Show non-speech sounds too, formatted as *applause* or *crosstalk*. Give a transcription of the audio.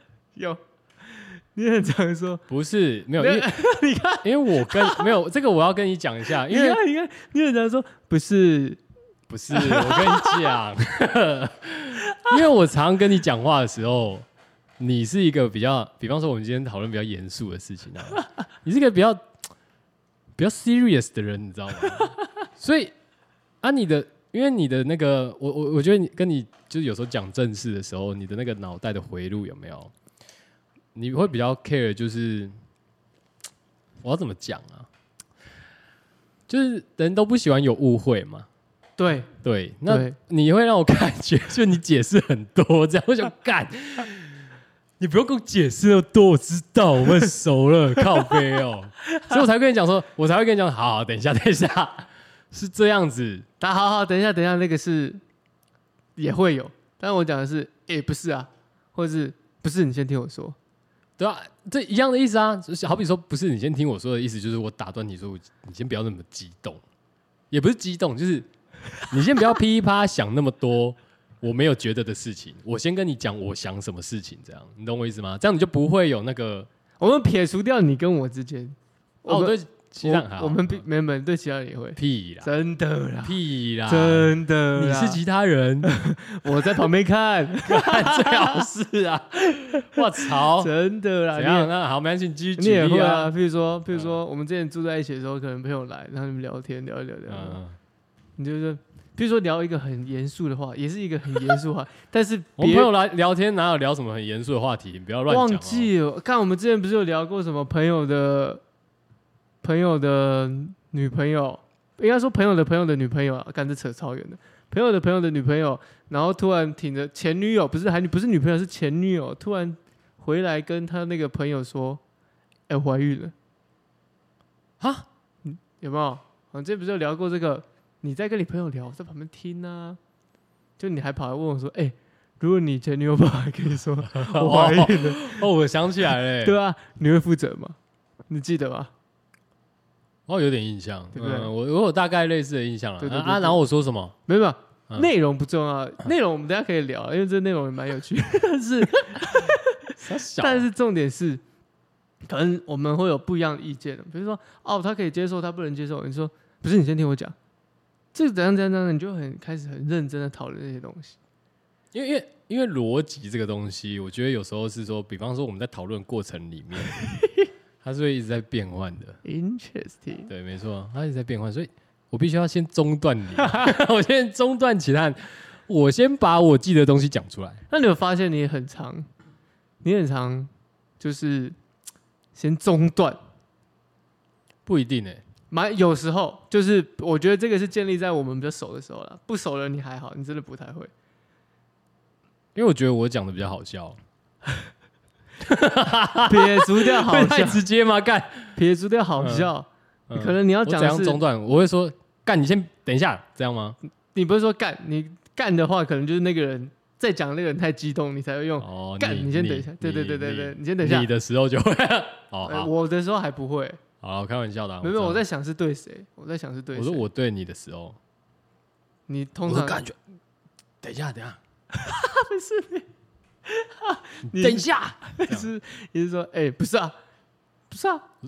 有，你很常说，不是没有，因没有为你看因为我跟没有这个，我要跟你讲一下，你因为看你看，你很常说不是不是我跟你讲， *laughs* 因为我常跟你讲话的时候，你是一个比较，比方说我们今天讨论比较严肃的事情啊，你是一个比较比较 serious 的人，你知道吗？所以啊，你的因为你的那个，我我我觉得你跟你就是有时候讲正事的时候，你的那个脑袋的回路有没有？你会比较 care 就是我要怎么讲啊？就是人都不喜欢有误会嘛。对，对，那对你会让我感觉， *laughs* 就你解释很多，这样我想干，你不用跟我解释那么多，我知道，我们熟了，靠背哦，所以我才跟你讲说，我才会跟你讲，好好，等一下， *laughs* 等一下，是这样子，打好好，等一下，等一下，那个是也会有，但我讲的是，哎、不是啊，或者是不是？你先听我说，对啊，这一样的意思啊，就是好比说，不是你先听我说的意思，就是我打断你说，我你先不要那么激动，也不是激动，就是 *laughs* 你先不要噼里啪啦想那么多。我没有觉得的事情，我先跟你讲我想什么事情，这样你懂我意思吗？这样你就不会有那个我们撇除掉你跟我之间，哦，我我们对西藏还好哦我我们比没没对其他人也会，屁啦，真的啦，屁啦，真的啊你啦，是其他 *laughs* 人，我在旁边看，最好是啊，我操，真的啦，哦怎你样？也那好，没关系，你继续你也举例嗯会啊，，譬如说，譬如说，我们之前住在一起的时候，可能朋友来，然后你们聊天聊一聊聊，嗯，你就是，譬如说聊一个很严肃的话，也是一个很严肃 *laughs* 的话，但是我们别朋友来聊天，哪有聊什么很严肃的话题？你不要乱讲哦忘，记了，看我们之前不是有聊过什么朋友的朋友的女朋友，应该说朋友的朋友的女朋友啊，干这扯超远的。朋友的朋友的女朋友，然后突然挺着前女友，不是还不是女朋友是前女友，突然回来跟她那个朋友说：“哎、我怀孕了。”啊，有没有？我们之前不是有聊过这个？你在跟你朋友聊，我在旁边听啊，就你还跑来问我说：“哎、如果你前女友跑来跟你说 *laughs* 我怀孕了，哦，我想起来了，对啊，你会负责吗？你记得吗？哦，有点印象，对不对嗯我我有大概类似的印象对了对啊对啊，对然后我说什么？没有没有嗯内容不重要，内容我们等一下可以聊，因为这内容也蛮有趣。 *laughs* 但是傻 *laughs* 小啊但是重点是，可能我们会有不一样的意见，比如说哦，他可以接受，他不能接受。你说不是，你先听我讲，这个怎样怎样怎样，你就很开始很认真的讨论这些东西。因为因为因为逻辑这个东西，我觉得有时候是说，比方说我们在讨论过程里 *laughs* 面，它是会一直在变换的。 Interesting，对，没错，它一直在变换，所以我必须要先中断 *laughs* 你，我先中断其他人，我先把我记得的东西讲出来。那你有发现你很长，你很长，就是先中断。不一定哎、蛮有时候就是，我觉得这个是建立在我们比较熟的时候了，不熟了你还好，你真的不太 *laughs* 会。因为我觉得我讲的比较好笑，撇除掉好会太笑，直接吗？干， *laughs* 撇除掉好笑，嗯可能你要讲我的怎样是，中断，我会说干，你先等一下，这样吗？你不是说干，你干的话可能就是那个人在讲那个人太激动，你才会用。哦，干你先等一下对对对对对你先等一下你的时候就会 *laughs* 哦，呃好，我的时候还不会，好，开玩笑的啊，没有，没有我知道在想是对谁，我在想是对谁。我说我对你的时候，你我通说常 *laughs* 感觉，等一下，等一下，*laughs* 你等一下，是你是说，哎、不是啊，不是啊，